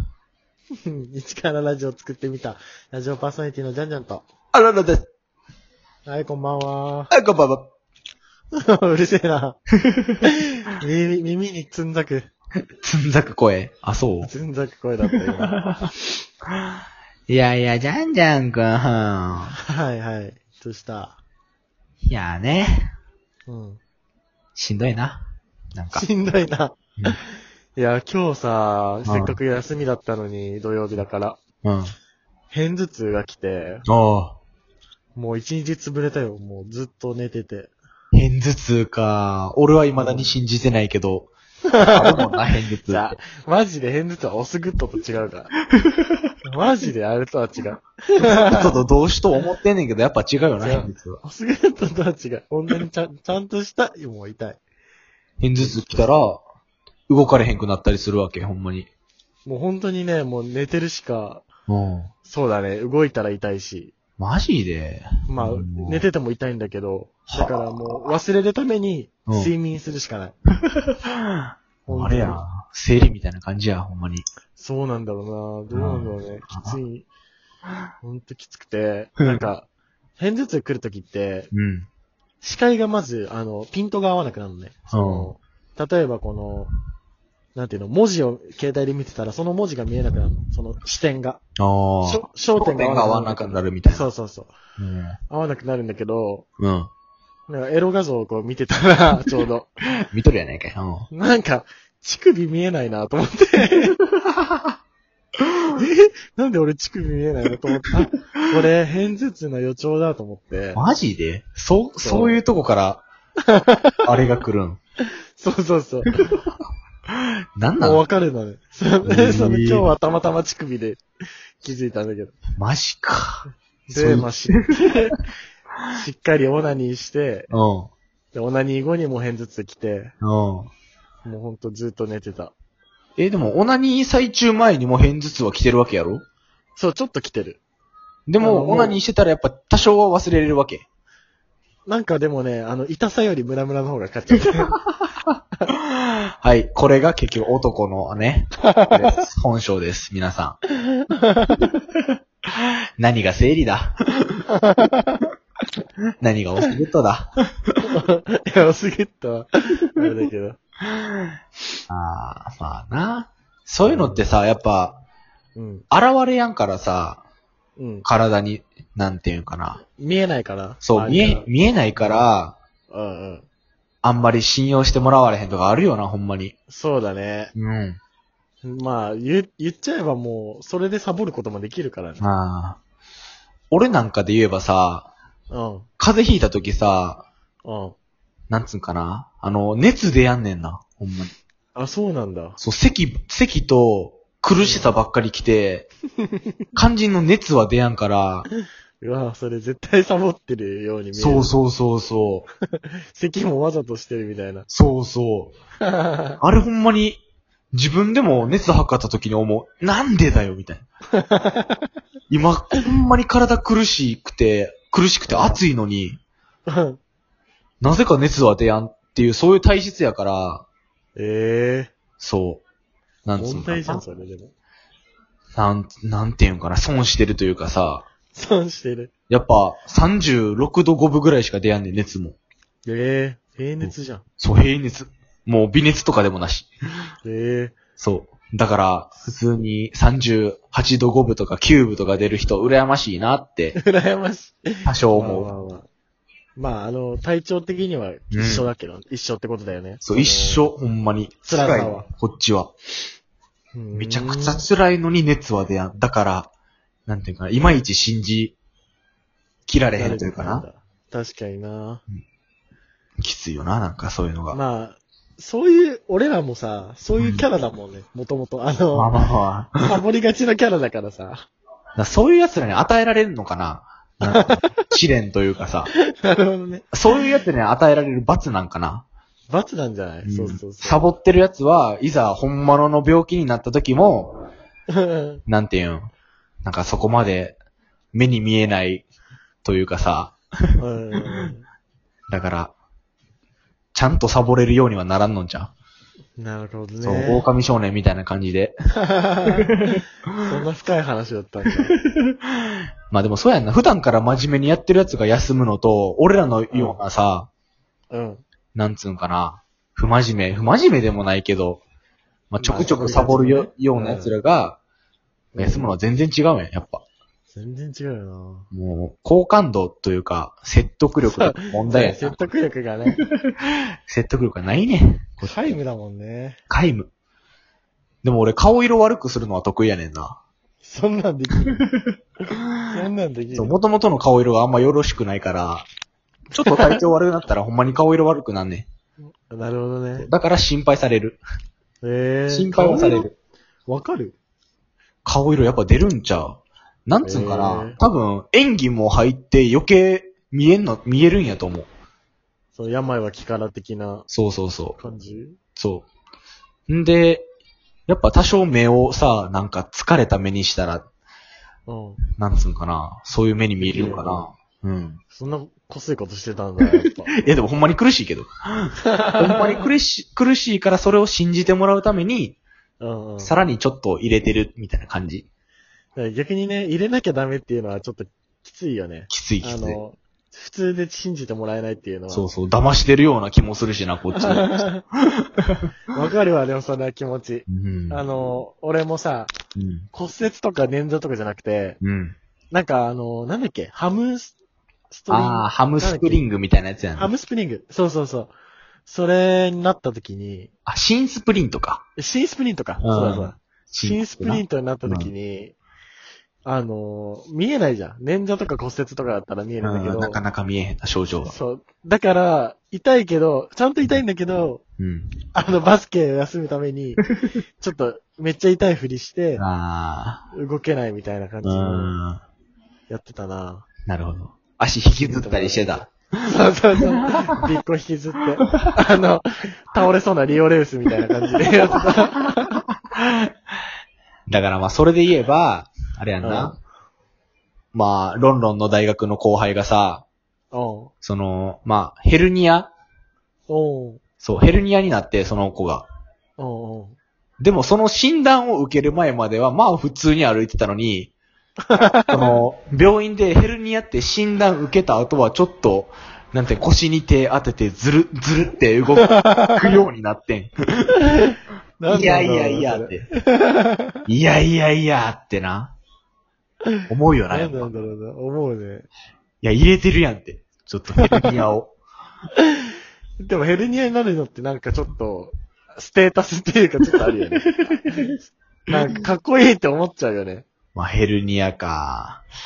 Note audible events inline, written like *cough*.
*laughs* 一からラジオを作ってみた。ラジオパーソナリティのジャンジャンと。あららです。はい、こんばんは。あ、こんばん *laughs* は。 *laughs* うるせえな。 *laughs* 耳、耳につんざく、つんざく声。あ、そう。つんざく声だったよ。 *laughs* いやいや、じゃんじゃんくん。いはいはい。どうしたやね、うん。しんどいな。なんか。しんどいなうん。いや、今日さ、んせっかく休みだったのに、土曜日だから、うん。片頭痛が来て、おう。もう一日潰れたよ。もうずっと寝てて。偏頭痛か。俺は未だに信じてないけど。あるもんな、 *laughs* 偏頭痛じゃあって。、マジで片頭痛はオスグッドと違う *laughs* から。マジであれとは違う。ちょっと同志と思ってんねんけど、やっぱ違うよな、違う偏頭痛は。オスグッドとは違う。本当にちゃん、ちゃんとした、もう痛い。偏頭痛来たら、動かれへんくなったりするわけ、ほんまに。もう本当にね、もう寝てるしか、うん。そうだね、動いたら痛いし。マジでまあ、うん寝てても痛いんだけど、はあだからもう忘れるために、うん睡眠するしかない。 *laughs* あ本当れにや。生理みたいな感じや、ほんまに。そうなんだろうなどうなんだろうね。うんきつい。ほんときつくて、なんか、変頭痛来るときって、うん。視界がまず、あの、ピントが合わなくなるのね。その例えばこの、なんていうの、文字を携帯で見てたら、その文字が見えなくなるの。その視点が。あしあ。ょ焦点焦点がが合合わわななくくなる。なるみたいな。そうそうそう。うん。合わなくなるんだけど、うん。なんかエロ画像をこう見てた *laughs* ら、ちょうど、見とるやないかい。 *laughs* うん。なんか、乳首見えないなと思って。えなんで俺乳首見えないのと思って。あこれ、偏頭痛の予兆だと思って。マジでそ、うそうそういうとこから、あれが来るん。そうそうそう。なんなもうのわかるのね。そうえーでその今日はたまたま乳首で気づいたんだけど。マジか。そういで、うまあ、し *laughs* しっかりオナニーして、うん。でオナニー後にもう偏頭痛来て、うん。もうほんとずっと寝てた。え、でも、オナニー最中前にも偏頭痛は来てるわけやろそう、ちょっと来てる。であのも、もうオナニーしてたらやっぱ多少は忘れれるわ *laughs* け。なんかでもね、あの、痛さよりムラムラの方が勝っち *laughs* ゃう。はい。これが結局男の *laughs* ね、です本性です。皆さん。何が生理 *laughs* だ何がオスグッドだいや、すぎったわ。あれだけど。ああ、まあな。そういうのってさ、やっぱ、うん。現れやんからさ、うん。体に、なんていうんかな。見えないから。そう、見え、周り見えないから、からうんうん。あんまり信用してもらわれへんとかあるよな、ほんまに。そうだね。うん。まあ、言、言っちゃえばもう、それでサボることもできるからね。ああ。俺なんかで言えばさ、うん。うん。風邪ひいた時さ、なんつうんかな。あの、熱出やんねんな、ほんまに。あ、そうなんだ。そう、咳、咳と苦しさばっかり来 *laughs* て、肝心の熱は出やんから、うわそれ絶対サボってるように見える。そうそうそうそう。咳もわざとしてるみたいな。 *laughs* そうそう。あれほんまに、自分でも熱測った時に思う。なんでだよ、みたいな。 *laughs* 今、ほんまに体苦しくて、苦しくて暑いのに、なぜか熱は出やんっていう、そういう体質やから、ええそう。なんつう問のか題じゃん、な。それでも。なん、なんていうんかな、損してるというかさ、損してる。やっぱ36度5分ぐらいしか出やんねん、熱も。ええ平熱じゃん。そう、平熱。もう微熱とかでもなし。ええそう。だから、普通に38度5分とか9分とか出る人、羨ましいなって、羨ましい。多少思まあう。まあまあ。まあ、あの、体調的には一緒だけど、一緒ってことだよね。そう、一緒、ほんまに。辛さは辛いわこっちは。その。めちゃくちゃ辛いのに熱は出やん。だから、なんていうかな、いまいち信じ、切られへんというかな。。確かにな。きついよな、なんかそういうのが。ままあ、そういう、俺らもさ、そういうキャラだもんね、もともと。ああまあの、まあ。サボりがちなキャラだからさ。だからそういう奴らに与えられるのかななん *laughs* か試練というかさ。なるほどね。そういう奴らに与えられる罰なんかな罰なんじゃない、うんそうそうそう。サボってるやつは、いざ本物の病気になった時も、 *laughs* うんなんていうん、なんかそこまで目に見えないというかさ、うんだから、ちゃんとサボれるようにはならんのんじゃん。なるほどね。そう、狼少年みたいな感じで。そんな深い話だったんだ。まあでもそうやんな。普段から真面目にやってるやつが休むのと、俺らのようなさ、うん。なんつうんかな。不真面目。不真面目でもないけど、まあちょくちょくサボるまあよそういうよやつうねなやつらが、うん休むのは全然違うやん、やっぱ。全然違うよもう、好感度というか、説得力が問な題やん説な。得力がね、説得力がないねん。皆無だもんね。皆無。でも俺顔色悪くするのは得意やねんな。そんなんできる。そんなんできる。そう、元々の顔色があんまよろしくないから、ちょっと体調悪くなったらほんまに顔色悪くなんねなるほどね *laughs* ん。。だから心配される。えー、心配はされ。る。わかる顔色やっぱ出るんちゃうなんつうんかな、へー多分演技も入って余計見えんの、見えるんやと思う。そう、病は気から的なそうそうそう。感じそう。んで、やっぱ多少目をさ、なんか疲れた目にしたら、うん。なんつうんかなそういう目に見えるんかなうん。そんな、こすいことしてたんだ、やっぱ。いやでもほんまに苦しいけど。ほんまに苦し、苦しいからそれを信じてもらうために、うんうん。さらにちょっと入れてるみたいな感じ。逆にね、入れなきゃダメっていうのはちょっときついよね。きついきあつい。の、普通で信じてもらえないっていうのは。そうそう、騙してるような気もするしな、こっち。 *laughs* わかるわ、でもそれは気持ち。うん。あの、俺もさ、うん。骨折とか捻挫とかじゃなくて、うん。なんかあの、なんだっけ、ハムスストリングああ、、ハムスプリングみたいなやつやハな。ムスプリング。そうそうそう。それになった時に、あ、新スプリントか。新スプリントか。うんそうそう。新スプリンントになった時に、あの、見えないじゃん。捻挫とか骨折とかだったら見えるんだけうん、ど。なかなか見えへんな、症状が。そう。だから、痛いけど、ちゃんと痛いんだけど、うん。あの、バスケを休むた *laughs* めに、ちょっと、めっちゃ痛いふりして、あ動けないみたいな感あ。じのうん。やってたな。なるほど。足引きずったりしてた。そうそうそう。びっこ引きずって。あの、倒れそうなリオレウスみたいな感じでやってた。だからまあ、それで言えば、あれやんな。まあ、ロンロンの大学の後輩がさ、おうその、まあ、ヘルニアおうそう、ヘルニアになって、その子が。おうでも、その診断を受ける前までは、まあ、普通に歩いてたのに、 *laughs* その、病院でヘルニアって診断受けた後は、ちょっと、なんて、腰に手当てて、ずる、ずるって動くようになってん。 *laughs* なんいだやろういなやいやそれって。いやいやいやってな。思うよな、なやんっぱなんだろうな。思うね。いや、入れてるやんって。ちょっとヘルニアを。 *laughs* でもヘルニアになるのってなんかちょっと、ステータスっていうかちょっとある *laughs* よね。なんかかっこいいって思っちゃうよね。まあ、ヘルニアか。